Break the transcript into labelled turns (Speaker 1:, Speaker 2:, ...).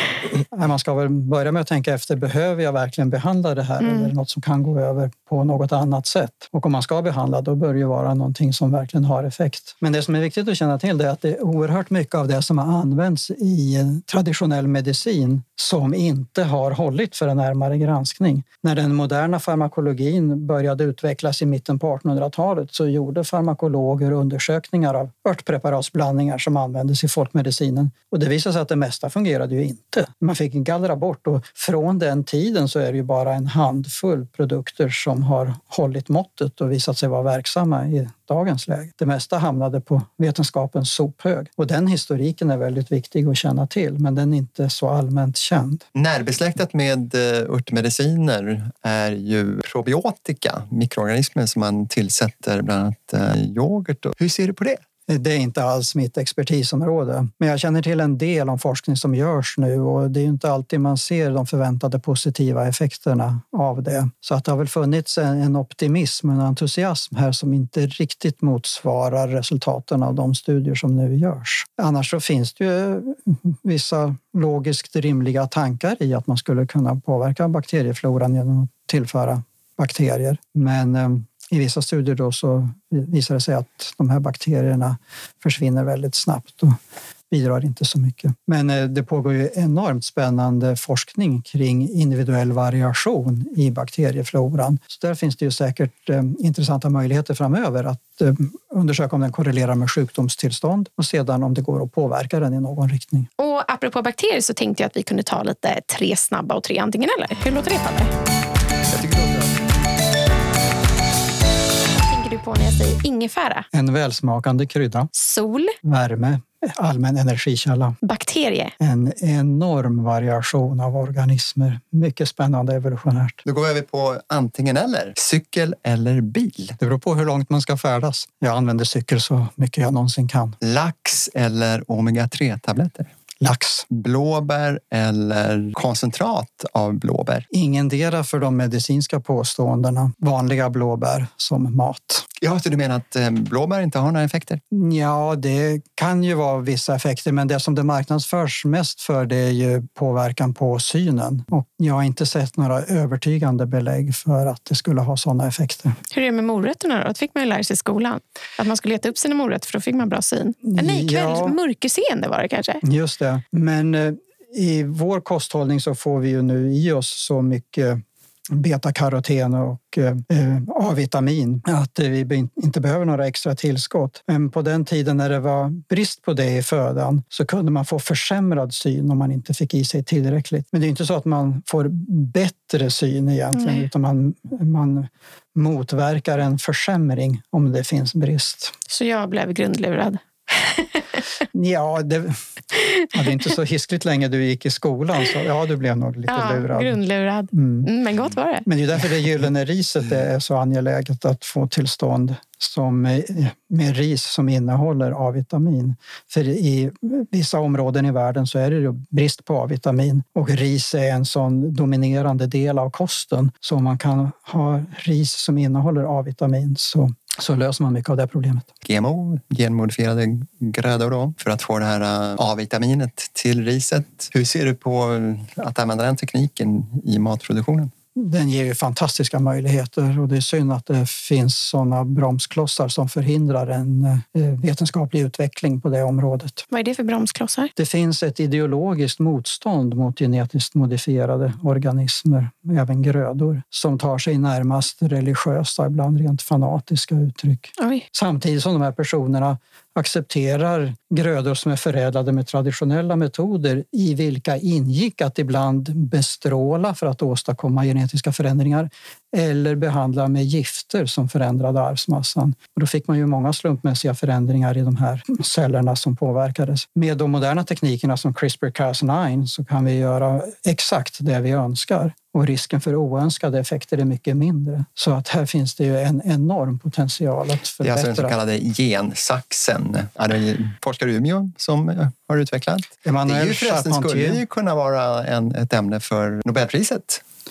Speaker 1: man ska väl börja med att tänka efter, behöver jag verkligen behandla det här
Speaker 2: Mm.
Speaker 1: eller något som kan gå över på något annat sätt? Och om man ska behandla, då bör det ju vara någonting som verkligen har effekt. Men det som är viktigt att känna till det är att det är oerhört mycket av det som har använts i traditionell medicin som inte har hållit för en närmare granskning. När den moderna farmakologin började utvecklas i mitten på 1800-talet så gjorde farmakologer undersökningar av örtpreparatsblandningar som användes i folkmedicinen. Och det visade sig att det mesta fungerade ju inte. Man fick gallra bort och från den tiden så är det ju bara en handfull produkter som har hållit måttet och visat sig vara verksamma i dagens läge. Det mesta hamnade på vetenskapens sophög och den historiken är väldigt viktig att känna till men den är inte så allmänt känd.
Speaker 3: Närbesläktat med eh, örtmediciner är ju probiotika, mikroorganismer som man tillsätter bland annat eh, yoghurt. Hur ser du på det?
Speaker 1: Det är inte alls mitt expertisområde, men jag känner till en del om forskning som görs nu och det är inte alltid man ser de förväntade positiva effekterna av det. Så att det har väl funnits en optimism och en entusiasm här som inte riktigt motsvarar resultaten av de studier som nu görs. Annars så finns det ju eh, vissa logiskt rimliga tankar i att man skulle kunna påverka bakteriefloran genom att tillföra bakterier. Men eh, i vissa studier då så visar det sig att de här bakterierna försvinner väldigt snabbt och bidrar inte så mycket. Men eh, det pågår ju enormt spännande forskning kring individuell variation i bakteriefloran. Så där finns det ju säkert eh, intressanta möjligheter framöver att eh, undersöka om den korrelerar med sjukdomstillstånd och sedan om det går att påverka den i någon riktning.
Speaker 2: Och apropå bakterier så tänkte jag att vi kunde ta lite tre snabba och tre antingen eller. Hur låter det Palle? På när jag säger ingefära?
Speaker 1: En välsmakande krydda,
Speaker 2: Sol,
Speaker 1: värme, allmän energikälla.
Speaker 2: bakterie.
Speaker 1: En enorm variation av organismer. Mycket spännande evolutionärt.
Speaker 3: Då går vi över på antingen eller. Cykel eller bil.
Speaker 1: Det beror på hur långt man ska färdas. Jag använder cykel så mycket jag någonsin kan.
Speaker 3: Lax eller omega-3-tabletter.
Speaker 1: Lax.
Speaker 3: Blåbär eller koncentrat av blåbär?
Speaker 1: Ingendera för de medicinska påståendena. Vanliga blåbär som mat.
Speaker 3: Ja, så du menar att eh, blåbär inte har några effekter?
Speaker 1: Ja, det kan ju vara vissa effekter, men det som det marknadsförs mest för det är ju påverkan på synen. Och jag har inte sett några övertygande belägg för att det skulle ha sådana effekter.
Speaker 2: Hur är det med morötterna då? Det fick man ju lära sig i skolan. Att man skulle leta upp sina morötter för då fick man bra syn. Nej, kväll,
Speaker 1: Ja.
Speaker 2: mörkerseende var det kanske.
Speaker 1: Just det. Men eh, i vår kosthållning så får vi ju nu i oss så mycket betakaroten och eh, A-vitamin att eh, vi inte behöver några extra tillskott. Men på den tiden när det var brist på det i födan så kunde man få försämrad syn om man inte fick i sig tillräckligt. Men det är inte så att man får bättre syn egentligen
Speaker 2: Nej.
Speaker 1: utan man, man motverkar en försämring om det finns brist.
Speaker 2: Så jag blev grundlurad.
Speaker 1: Ja, det, ja, det är inte så hiskligt länge du gick i skolan så ja, du blev nog lite
Speaker 2: Ja,
Speaker 1: lurad.
Speaker 2: grundlurad.
Speaker 1: Mm.
Speaker 2: Mm, men gott var det.
Speaker 1: Men det är därför det gyllene riset är så angeläget att få till stånd som, med ris som innehåller A-vitamin. För i vissa områden i världen så är det brist på A-vitamin och ris är en sån dominerande del av kosten. Så om man kan ha ris som innehåller A-vitamin så, så löser man mycket av det problemet.
Speaker 3: GMO, genmodifierade grödor då, för att få det här eh, A-vitaminet till riset. Hur ser du på att använda den tekniken i matproduktionen?
Speaker 1: Den ger ju fantastiska möjligheter och det är synd att det finns sådana bromsklossar som förhindrar en eh, vetenskaplig utveckling på det området.
Speaker 2: Vad är det för bromsklossar?
Speaker 1: Det finns ett ideologiskt motstånd mot genetiskt modifierade organismer, även grödor, som tar sig närmast religiösa, ibland rent fanatiska uttryck.
Speaker 2: Oj.
Speaker 1: Samtidigt som de här personerna accepterar grödor som är förädlade med traditionella metoder i vilka ingick att ibland bestråla för att åstadkomma genetiska förändringar eller behandla med gifter som förändrade arvsmassan. Och då fick man ju många slumpmässiga förändringar i de här cellerna som påverkades. Med de moderna teknikerna som CRISPR-Cas9 så kan vi göra exakt det vi önskar och risken för oönskade effekter är mycket mindre. Så att här finns det ju en enorm potential att
Speaker 3: Det är alltså den så
Speaker 1: förbättra.
Speaker 3: kallade gensaxen. Ja, det är forskare i Umeå som eh, har utvecklat. Det är ju förresten skulle ju kunna vara en, ett ämne för Nobelpriset.